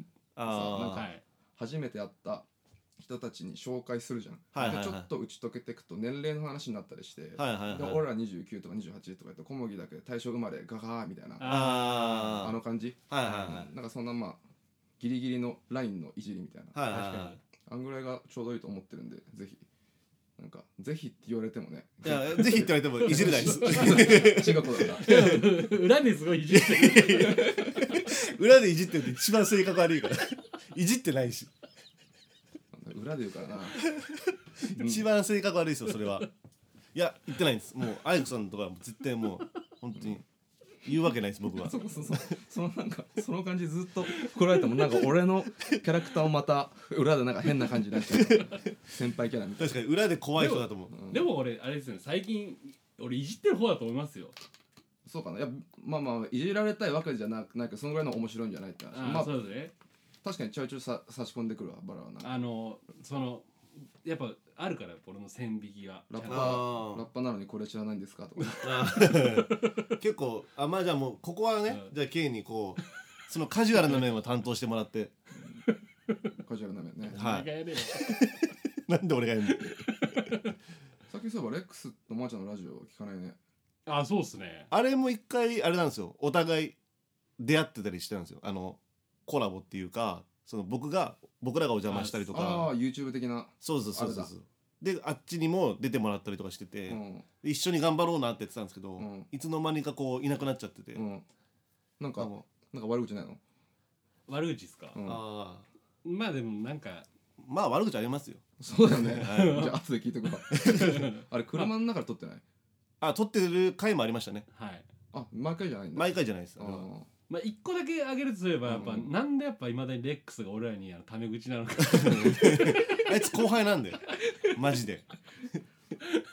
ああはあい初めて会った人たちに紹介するじゃん、はいはいはいでちょっと打ち解けていくと年齢の話になったりして、はいはいではい俺ら29とか28とかやと小麦だけ大正生まれガガーみたいなあああの感じ、はいはいはいなんかそんなまあギリギリのラインのいじりみたいな、はいはい確はかにあんぐらいがちょうどいいと思ってるんでぜひなんかぜひって言われてもねいいやぜひって言われてもいじれないです違うことだな 裏ですごいいじってる 裏でいじってるって一番性格悪い からいじってないし裏で言うからな一番性格悪いですよそれはいや言ってないんですもうアイクさんとかは絶対もう本当に言うわけないです僕は そうそうそうそのなんかその感じずっと来られてもなんか俺のキャラクターをまた裏でなんか変な感じになっちゃう 先輩キャラみたい確かに裏で怖い人だと思うな、うんでも俺あれですね最近俺いじってる方だと思いますよそうかないやまあまあいじられたいわけじゃなくないけどそのぐらいの面白いんじゃないって話あまああそうですね確かにちょいちょいさ差し込んでくるわバラはなんかあのそのやっぱあるから俺の線引きはラッパちゃんとあーーラッパなのにこれ知らないんですかとか 結構あまあじゃあもうここはね、うんじゃあ K にこうそのカジュアルな面を担当してもらってカジュアルな面ねはお願いねいなんで俺がやるの最近そういえばレックスとマーちゃんのラジオ聞かないねあそうっすねあれも一回あれなんですよお互い出会ってたりしてたんですよあのコラボっていうかその僕が僕らがお邪魔したりとあかあ YouTube 的な、そうそうそうそうあそうであっちにも出てもらったりとかしてて、うんで一緒に頑張ろうなって言ってたんですけど、うんいつの間にかこういなくなっちゃってて、うんなんあかもなんか悪口ないの、悪口っすかう、うんあまあでもなんかーまあ悪口ありますよそうだよ ね。はじゃあ後で聞いてくわ。あれ車の中で撮ってない。あ撮ってる回もありましたねはいあ毎回じゃないんだ。毎回じゃないですああれはーまあ一個だけ挙げるとすればやっぱ、うんなんでやっぱいまだにレックスが俺らにあのタメ口なのかあいつ後輩なんでマジで